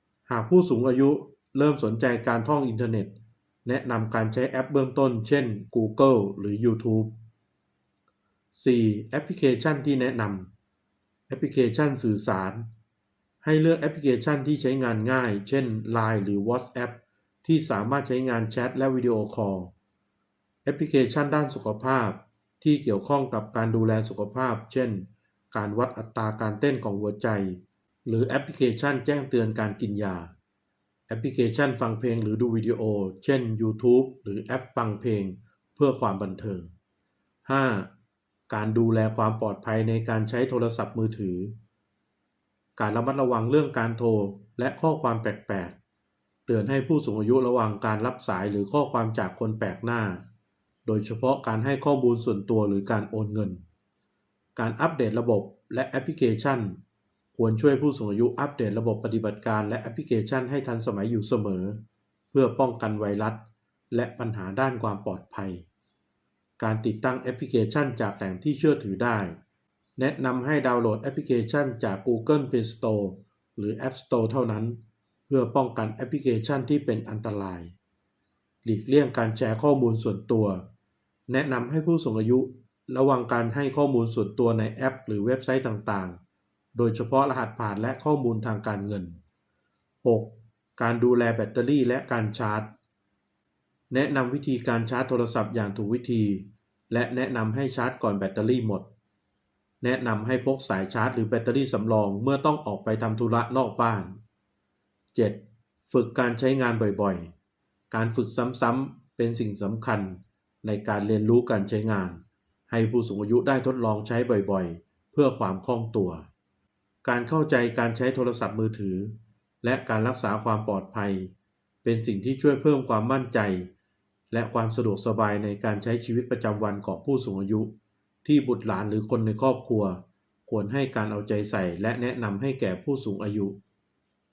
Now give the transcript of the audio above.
หากผู้สูงอายุเริ่มสนใจการท่องอินเทอร์เน็ต แนะนำการใช้แอปเบื้องต้น เช่น Google หรือ YouTube 4. แอปพลิเคชันที่แนะนำแอปพลิเคชันสื่อสาร ให้เลือกแอปพลิเคชันที่ใช้งานง่าย เช่น Line หรือ WhatsApp ที่สามารถใช้งานแชทและวิดีโอคอล แอปพลิเคชันด้านสุขภาพ ที่เกี่ยวข้องกับการดูแลสุขภาพ เช่น การวัดอัตราการเต้นของหัวใจ หรือแอปพลิเคชันแจ้งเตือนการกินยา แอปพลิเคชันฟังเพลงหรือดูวิดีโอ เช่น YouTube หรือแอปฟังเพลง เพื่อความบันเทิง 5. การดูแลความปลอดภัยในการใช้โทรศัพท์มือถือ การระมัดระวังเรื่องการโทรและข้อความแปลกๆ เตือนให้ผู้สูงอายุระวังการรับสายหรือข้อความจากคนแปลกหน้า โดยเฉพาะการให้ข้อมูลส่วนตัวหรือการโอนเงิน การอัปเดตระบบและแอปพลิเคชัน ควรช่วยผู้สูงอายุอัปเดตระบบปฏิบัติการและแอปพลิเคชันให้ทันสมัยอยู่เสมอ เพื่อป้องกันไวรัส และปัญหาด้านความปลอดภัย การติดตั้งแอปพลิเคชันจากแหล่งที่เชื่อถือได้ แนะนำให้ดาวน์โหลดแอปพลิเคชันจาก Google Play Store หรือ App Store เท่านั้น เพื่อป้องกันแอปพลิเคชันที่เป็นอันตราย หลีกเลี่ยงการแชร์ข้อมูลส่วนตัว แนะนำให้ผู้สูงอายุ ระวังการให้ข้อมูลส่วนตัวในแอป หรือเว็บไซต์ต่างๆ โดยเฉพาะรหัสผ่านและข้อมูลทางการเงิน 6. การดูแลแบตเตอรี่และการชาร์จ แนะนำวิธีการชาร์จโทรศัพท์อย่างถูกวิธี และแนะนำให้ชาร์จก่อนแบตเตอรี่หมด แนะนำให้พกสายชาร์จหรือแบตเตอรี่สำรองเมื่อต้องออกไปทำธุระนอกบ้าน 7. ฝึกการใช้งานบ่อยๆ การฝึกซ้ำๆเป็นสิ่งสำคัญในการเรียนรู้การใช้งาน ให้ผู้สูงอายุได้ทดลองใช้บ่อยๆ เพื่อความคล่องตัว การเข้าใจการใช้โทรศัพท์มือถือ และการรักษาความปลอดภัย เป็นสิ่งที่ช่วยเพิ่มความมั่นใจ และความสะดวกสบายในการใช้ชีวิตประจำวันของผู้สูงอายุ ที่บุตรหลานหรือคนในครอบครัว ควรให้การเอาใจใส่ และแนะนำให้แก่ผู้สูงอายุ